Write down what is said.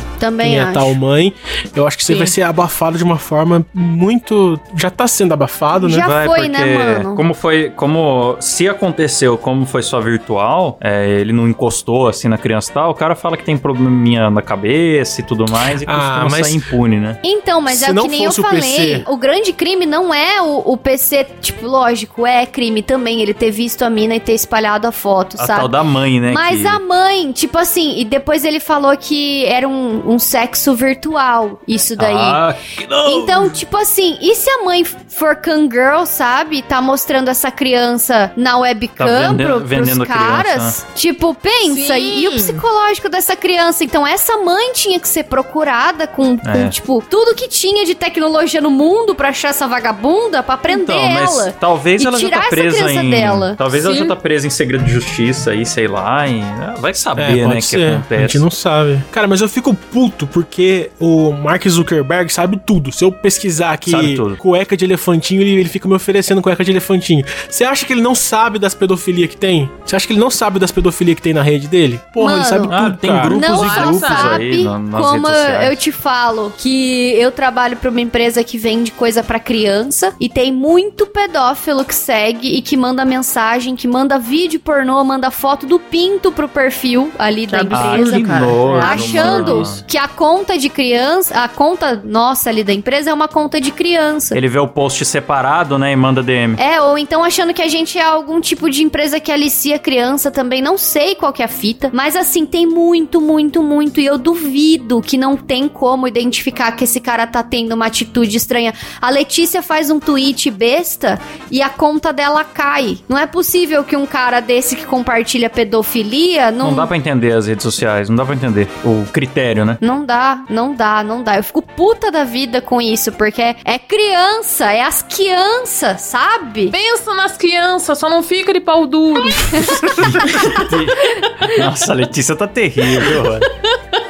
Também quem é acho. tal mãe. Eu acho que isso aí Sim. vai ser abafado de uma forma muito. Já tá sendo abafado, né? Já foi, né, porque mano? Como foi, como se aconteceu, como foi só virtual, é, ele não encostou assim na criança e tal, o cara fala que tem probleminha na cabeça e tudo mais, e Ah, costuma mas- sair impune, né? Então, mas Se é o não que nem eu fosse o falei. PC. O grande crime não é o, o PC, tipo, lógico, é crime também ele ter visto a mina e ter espalhado a foto, A sabe? tal da mãe, né? Mas que- a mãe, tipo assim, e depois ele falou que era um, um sexo virtual, isso daí. Ah, que não! Então, tipo assim, e se a mãe for girl, sabe? Tá mostrando essa criança na webcam Tá vendendo- pro, pros vendendo a criança, né? caras? Tipo, pensa, Sim. e, e o psicológico dessa criança? Então, essa mãe tinha que ser procurada com, com, É. tipo, tudo que tinha de tecnologia no mundo pra achar essa vagabunda, pra prender Então, mas ela. talvez E ela já tirar tá essa presa criança em. dela. Talvez ela Sim. já tá presa em segredo de justiça aí, sei lá. em- Vai saber, É, né, pode o que ser. A gente acontece. não sabe. Cara, mas eu fico puto porque o Mark Zuckerberg sabe tudo. Se eu pesquisar aqui Sabe tudo. cueca de elefantinho, ele, ele fica me oferecendo cueca de elefantinho. Você acha que ele não sabe das pedofilia que tem? Você acha que ele não sabe das pedofilia que tem na rede dele? Porra, Mano. ele sabe tudo, Ah, tem cara. grupos não e só grupos sabe aí na- nas como redes eu, sociais. eu te falo que eu trabalho pra uma empresa que vende coisa pra criança e tem muito pedófilo que segue e que manda mensagem, que manda vídeo pornô, manda foto do pinto pro perfil ali da absurdo. Ah, que empresa. Beleza, cara. nojo, Achando mano. que a conta de criança, a conta nossa ali da empresa é uma conta de criança. Ele vê o post separado, né, e manda DM. É, ou então achando que a gente é algum tipo de empresa que alicia criança também. Não sei qual que é a fita. Mas assim, tem muito, muito, muito. E eu duvido que não tem como identificar que esse cara tá tendo uma atitude estranha. A Letícia faz um tweet besta e a conta dela cai. Não é possível que um cara desse que compartilha pedofilia não. Não dá pra entender as redes sociais, não dá pra entender o critério, né? Não dá, não dá, não dá. Eu fico puta da vida com isso, porque é- é criança, é as crianças, sabe? Pensa nas crianças, só não fica de pau duro. Nossa, a Letícia tá terrível. mano.